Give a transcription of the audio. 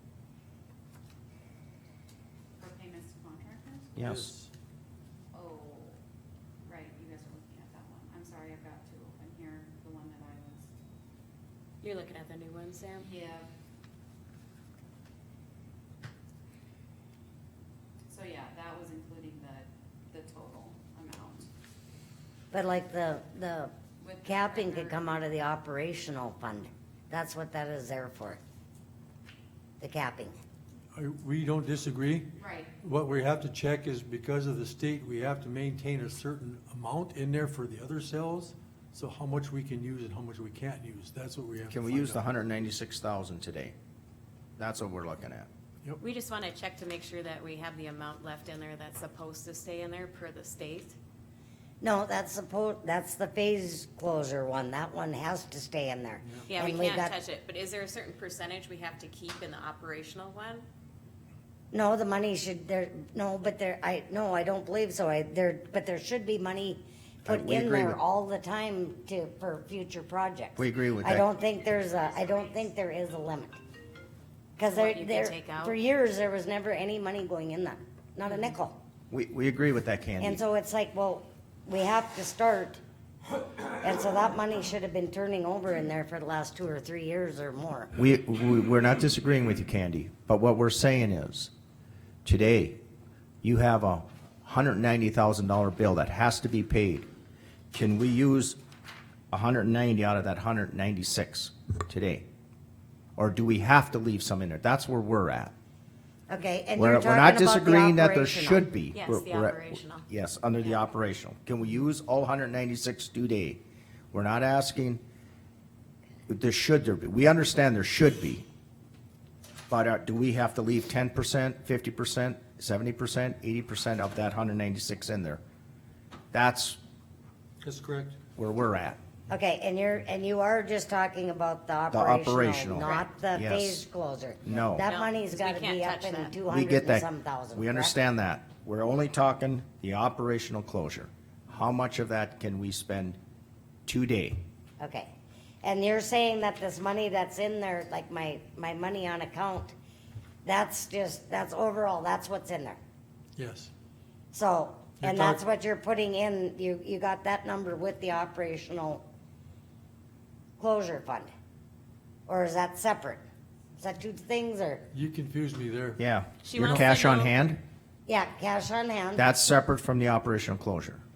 For payments to contractors? yes. Oh, right, you guys are looking at that one. I'm sorry, I've got two open here, the one that I was. You're looking at the new one, Sam? Yeah. So yeah, that was including the, the total amount. But like the, the With the capping could record- come out of the operational fund, that's what that is there for. The capping, I- We don't disagree. Right, What we have to check is because of the state, we have to maintain a certain amount in there for the other cells. So how much we can use and how much we can't use, that's what we have to Can we find use the out. hundred and ninety-six thousand today? That's what we're looking at. Yep. We just wanna check to make sure that we have the amount left in there that's supposed to stay in there per the state. no, that's supposed, that's the phase closure one, that one has to stay in there. Yeah, we And we can't got- touch it, but is there a certain percentage we have to keep in the operational one? No, the money should, there, no, but there, I, no, I don't believe so, I, there, but there should be money Uh, put we in agree there with- all the time to, for future projects. We agree with I that. don't think there's a, I don't think there is a limit. Cause To what there, you can there, take out? Mm-hmm. for years, there was never any money going in there, not a nickel. We, we agree with that, And Candy. so it's like, well, we have to start, and so that money should have been turning over in there for the last two or three years or more. We, we, we're not disagreeing with you, Candy, but what we're saying is, today, you have a hundred and ninety thousand dollar bill that has to be paid. Can we use a hundred and ninety out of that hundred and ninety-six today? Or do we have to leave some in there? That's where we're at. Okay, and We're, you're we're talking not about the disagreeing that there operational. should be. Yes, We're- the we're at- operational. Yes, under the Yeah. operational. Can we use all hundred ninety-six today? We're not asking, there should there be, we understand there should be. But uh, do we have to leave ten percent, fifty percent, seventy percent, eighty percent of that hundred ninety-six in there? That's That's correct. where we're at. Okay, and you're, and you are just talking about the operational, operational. not the Yes. phase closer? No. That No, money's because we gotta can't be up touch in that. two We hundred get and that. some thousand. We correct? understand that. We're only talking the operational closure. How much of that can we spend today? Okay, and you're saying that this money that's in there, like my, my money on account, that's just, that's overall, that's what's in there? Yes. So, You're and that's talk- what you're putting in, you, you got that number with the operational closure fund? Or is that separate? Is that two things or, You confused me there. Yeah. She Your wants to cash on know- hand, yeah, cash on hand? that's separate from the operational closure.